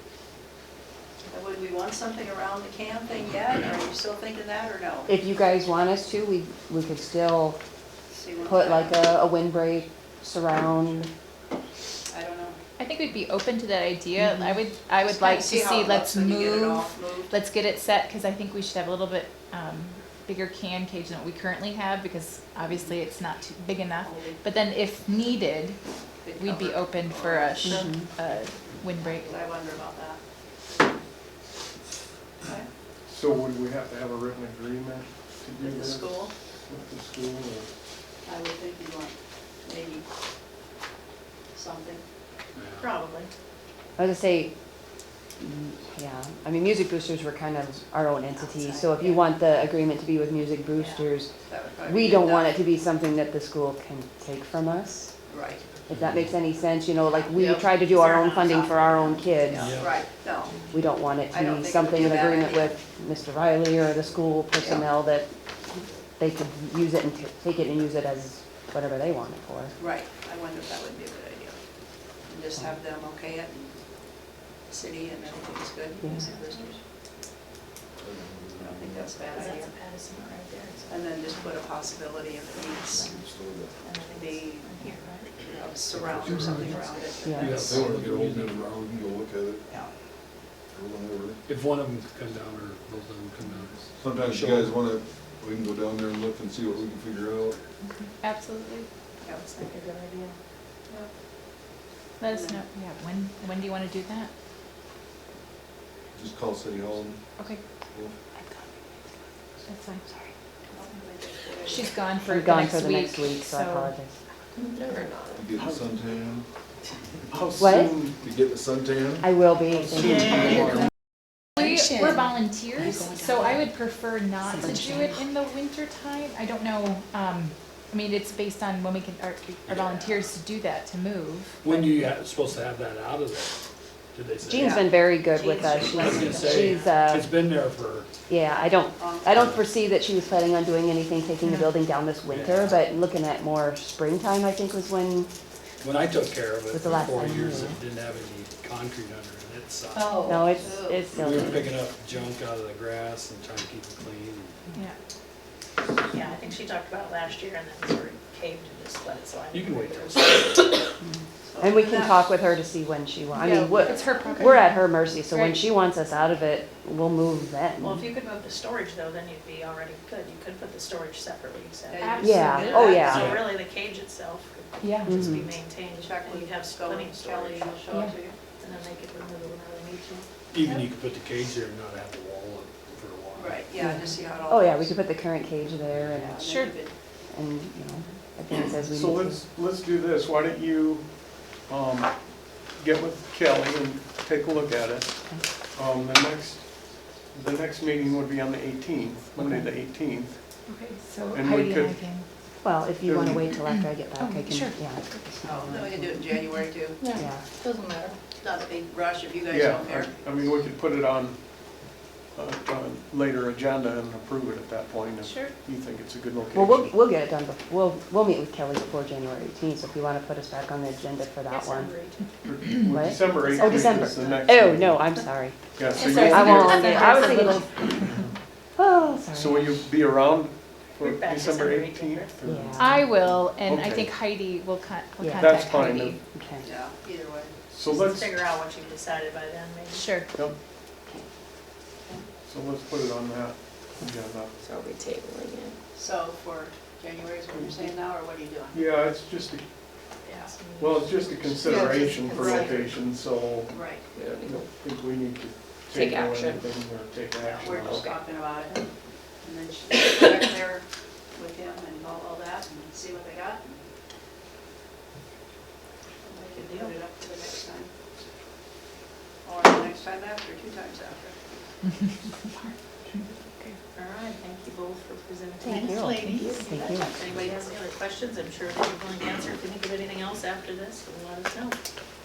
And would we want something around the can thing yet? Are you still thinking that or no? If you guys want us to, we, we could still See what- put like a, a windbreak surround. I don't know. I think we'd be open to that idea. I would, I would Mm-hmm. Just like kinda to how see, it let's looks when you get it move, all moved. let's get it set, because I think we should have a little bit, um, bigger can cage than what we currently have, because obviously it's not too big enough. But then if needed, Big we'd be cover. open for a, sh- Mhm. a windbreak. I wonder about that. Okay, So would we have to have a written agreement to do With the this? school, With the school, or- I would think you want maybe something, probably. I was gonna say, mm, yeah, I mean, Music Boosters were kind of our own entity, so if you want the agreement to be with Music Boosters, That would probably we be don't done. want it to be something that the school can take from us, Right, if that makes any sense, you know, like, we Yep. try to do our own Fair funding enough. for our own kids. Yeah. right, no, We don't want it I don't to be think it something would in be a bad agreement idea. with Mr. Riley or the school personnel that they could use it and t- take it and use it as whatever they want it for. right, I wonder if that would be a good idea. And just have them okay it, and city and everything's good, Yeah. music visitors. I don't think that's a bad idea. Addison right there. It's- And then just put a possibility of it needs and I think the, it's on here, right? of surround or something around it. Yeah. Yeah, that's- they wanna get old and around and go look at it, Yeah. If one of them could come down or both of them come down. Sometimes you guys wanna, we can go down there and look and see what we can figure out. Absolutely. Yeah. It's like a good idea. Let us know, yeah, when, when do you want to do that? Just call City Hall Okay, and that's fine, sorry. She's She's gone for We're the gone for next the next week, so I so. apologize. get a suntan. How What? soon, You getting a suntan? I will be, how thank you. soon do you want it? We, Action. we're volunteers, so I would prefer not to Something do it in the winter time. I don't know, um, I mean, it's based on when we can, our, our volunteers to do that, to move. When do you, ha- supposed to have that out of there? Did they say? Jean's been very good with Jean's us. been I was gonna She's, say, she's, uh, It's been there for, yeah, I don't, um, I don't foresee that she was planning on doing anything, taking the No. building down this winter, Yeah. but looking at more springtime, I think was when, when I took care of it, Was the last for four time Oh, you years, were it didn't have any concrete under it, it sucked. oh, no, it's, it's still. We were picking up junk out of the grass and trying to keep it clean. Yeah. Yeah, I think she talked about it last year and then sort of caved to just let it slide. You can wait till oh, And we can talk with her to see when she wants, I Yeah, mean, what, It's her property. We're at her mercy, so when Right. she wants us out of it, we'll move then. Well, if you could move the storage though, then you'd be already good. You could put the storage separately, so. Yeah, Absolutely. Yeah, oh yeah. So really the cage itself could Yeah, just be Mm-hmm. Mhm. maintained. Check and with you'd have Kelly, plenty of Kelly, storage. she'll show it to you. And then they could remove it whenever they need to. Even you could put the cage there and not have the wall up for a while. Right, yeah, just see how it all. Oh yeah, we goes. could put the current cage there Yeah, and and, then Sure. you could- and, you know, I think it says we So need to. let's, let's do this, why don't you, um, get with Kelly and take a look at it. Um, the next, the next meeting would be on the eighteenth, Monday the eighteenth. okay, so And we Heidi and I could- can, Well, if you wanna Mm. wait till after I get back, I Okay, can, sure. yeah. Oh, no, we can do it in January too. Yeah, Doesn't matter. It's not a big rush if you guys Yeah, don't care. I- I mean, we could put it on, uh, on later agenda and approve it at that point if Sure. you think it's a good location. well, we'll, we'll get it done, bef- we'll, we'll meet with Kelly before January eighteenth, so if you wanna put us back on the agenda for that one. Well, What? December Oh, 18th December. is the next. Oh, meeting. no, I'm sorry. Yeah, so Sorry, I December. you, won't, I was December's a thinking, oh, so sorry. will you be around for We're back December December 18th, 18th? or- Yeah. I will, and I Okay. think Heidi will con, will Yeah. contact That's fine, Heidi. Okay. Yeah, either way. So Let's let's, figure out what you've decided by then, maybe. Sure, yep. So let's put it on that agenda. So are we tabling it? So for January is what you're saying now, or what are you doing? Yeah, it's just, a Yeah. well, it's just a consideration for Right. location, so Right, We I don't need don't think we need to Take take on action. anything or take action. we're on just it. talking about it. And then she'll go back there with him and all, all that and see what they got. And They can put it up to the next time. Or the next time after, two times after. All right, thank you both for presenting. Thank you. Thank you. If anybody has any other questions, I'm sure they're going to answer. If you think of anything else after this, you let us know.